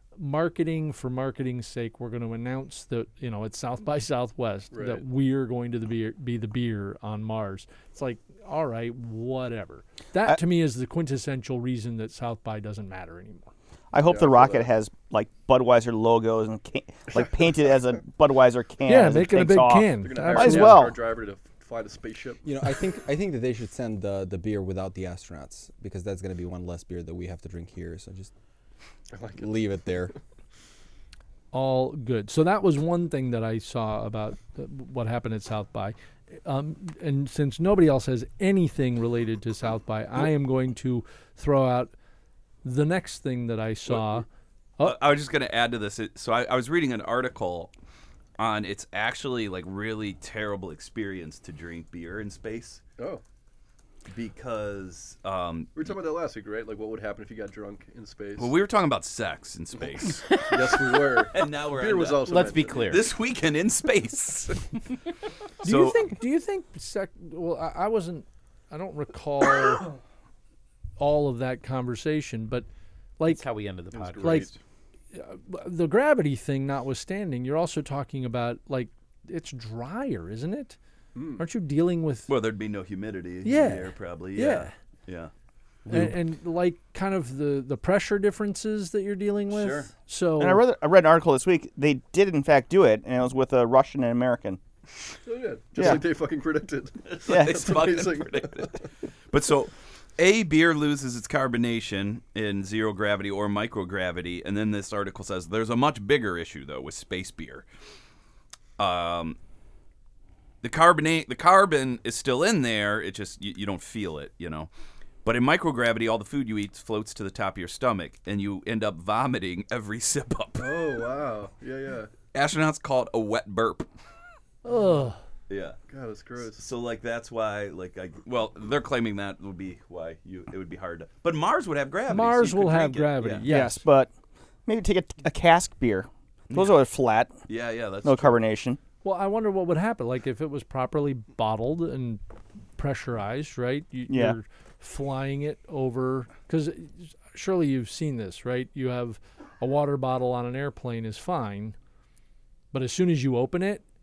marketing for marketing's sake. We're going to announce that, you know, it's South by Southwest Right. that we're going to the beer, be the beer on Mars. It's like, all right, whatever. That I- to me is the quintessential reason that South by doesn't matter anymore. I hope the Yeah, I feel rocket that. has like Budweiser logos and ca- like painted as a Budweiser can. Yeah, as it make it a takes big off. can. They're gonna Absolutely. hire as a well. NASCAR driver to fly the spaceship. You know, I think I think that they should send the the beer without the astronauts because that's going to be one less beer that we have to drink here. So just leave it there. all good. So that was one thing that I saw about uh, what happened at South by. Um, and since nobody else has anything related to South by, I am going to throw out the next thing that I saw. Oh. Uh, I was just going to add to this. It- So I, I was reading an article on it's actually like really terrible experience to drink beer in space Oh, because um, we were talking about that last week, right? Like, what would happen if you got drunk in space? well, we were talking about sex in space, yes, we were. and now we're Beer on was the- also. Let's be mentioned. clear. this weekend in space. Do you think? Do you think? Sec- well, I, I wasn't. I don't recall all of that conversation, but like That's how we ended the podcast. like the gravity thing notwithstanding, you're also talking about like it's drier, isn't it? Aren't you dealing with Well, there'd be no humidity Yeah. in the air, probably. Yeah. Yeah. Yeah. and, and like kind of the the pressure differences that you're dealing with. Sure. So And I read I read an article this week. They did in fact do it, and it was with a Russian and American. Oh, yeah. Just Yeah. like they fucking predicted. Yeah. It's fucking amazing. predicted. But so, a beer loses its carbonation in zero gravity or microgravity, and then this article says there's a much bigger issue though with space beer. Um, the carbonate, the carbon is still in there. It just you, you don't feel it, you know. But in microgravity, all the food you eat floats to the top of your stomach, and you end up vomiting every sip up. Oh wow. Yeah, yeah. Astronauts call it a wet burp. ugh, Yeah. God, that's gross. So like that's why like I well they're claiming that would be why you it would be hard to but Mars would have gravity. so Mars you will could have drink it. gravity. Yes, Yes. but maybe take a, a cask beer. Those are flat, Yeah, yeah, yeah that's no carbonation. Well, I wonder what would happen like if it was properly bottled and pressurized, right? You, Yeah. You're flying it over because surely you've seen this, right? You have a water bottle on an airplane is fine, but as soon as you open it,